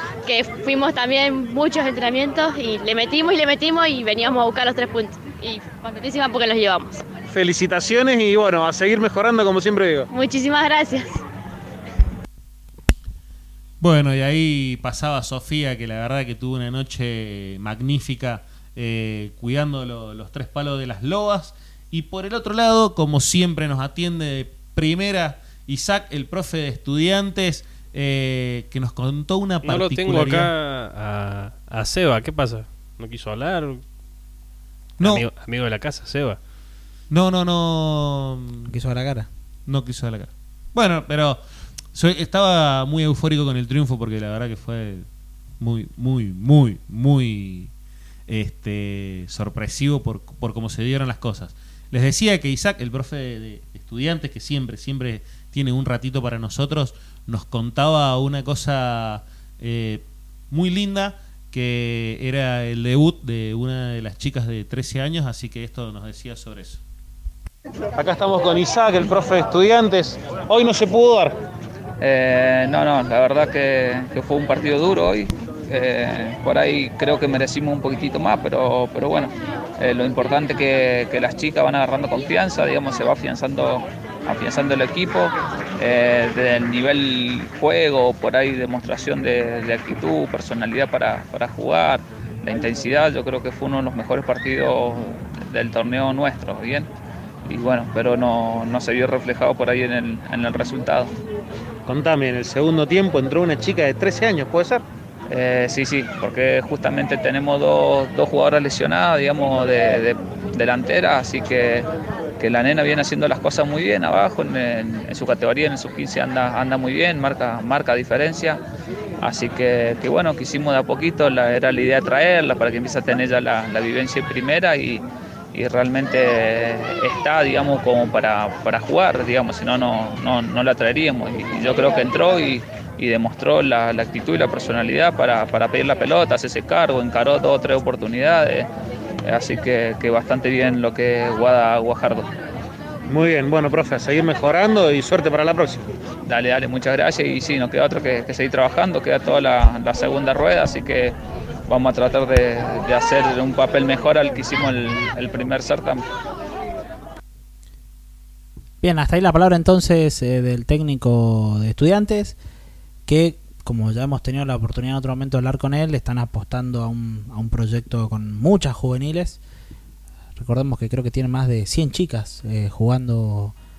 que fuimos también muchos entrenamientos y le metimos y le metimos y veníamos a buscar los tres puntos. Y contentísima porque los llevamos. Felicitaciones y bueno, a seguir mejorando como siempre digo. Muchísimas gracias. Bueno, y ahí pasaba Sofía, que la verdad que tuvo una noche magnífica eh, cuidando lo- los tres palos de las lobas. Y por el otro lado, como siempre nos atiende de primera Isaac, el profe de estudiantes, eh, que nos contó una No lo tengo particularidad. acá a, a Seba. ¿Qué pasa? ¿No quiso hablar? No. Amigo, amigo de la casa, Seba. No, no, no. quiso dar la cara. No quiso dar la cara. Bueno, pero estaba muy eufórico con el triunfo porque la verdad que fue muy, muy, muy, muy este, sorpresivo por, por cómo se dieron las cosas. Les decía que Isaac, el profe de, de estudiantes, que siempre, siempre tiene un ratito para nosotros, nos contaba una cosa eh, muy linda que era el debut de una de las chicas de 13 años, así que esto nos decía sobre eso. Acá estamos con Isaac, el profe de estudiantes. Hoy no se pudo dar. Eh, no, no, la verdad que, fue un partido duro hoy. Eh, por ahí creo que merecimos un poquitito más, pero, pero bueno, eh, lo importante es que, las chicas van agarrando confianza, digamos, se va afianzando, afianzando el equipo, eh, del nivel juego, por ahí demostración de, de actitud, personalidad para, para jugar, la intensidad, yo creo que fue uno de los mejores partidos del torneo nuestro, ¿bien? Y bueno, pero no, no se vio reflejado por ahí en el, en el resultado. Contame, en el segundo tiempo entró una chica de 13 años, ¿puede ser? Eh, sí, sí, porque justamente tenemos dos, dos jugadoras lesionadas, digamos, de, de delantera, así que, que la nena viene haciendo las cosas muy bien abajo, en, su categoría, en el sub-15 anda, anda muy bien, marca, marca diferencia. Así que, que bueno, quisimos de a poquito, la, era la idea traerla para que empiece a tener ya la, la vivencia en primera y, y realmente está, digamos, como para, para jugar, digamos, si no, no, no, no la traeríamos. Y, yo creo que entró y, y demostró la, la actitud y la personalidad para, para pedir la pelota, hacerse cargo, encaró dos o tres oportunidades. Así que, que bastante bien lo que es Guada Guajardo. Muy bien, bueno, profe, seguir mejorando y suerte para la próxima. Dale, dale, muchas gracias. Y sí, nos queda otro que, que seguir trabajando, queda toda la, la segunda rueda, así que vamos a tratar de, de hacer un papel mejor al que hicimos el, el primer certamen. Bien, hasta ahí la palabra entonces eh, del técnico de estudiantes, que como ya hemos tenido la oportunidad en otro momento de hablar con él, están apostando a un, a un proyecto con muchas juveniles. Recordemos que creo que tienen más de 100 chicas eh, jugando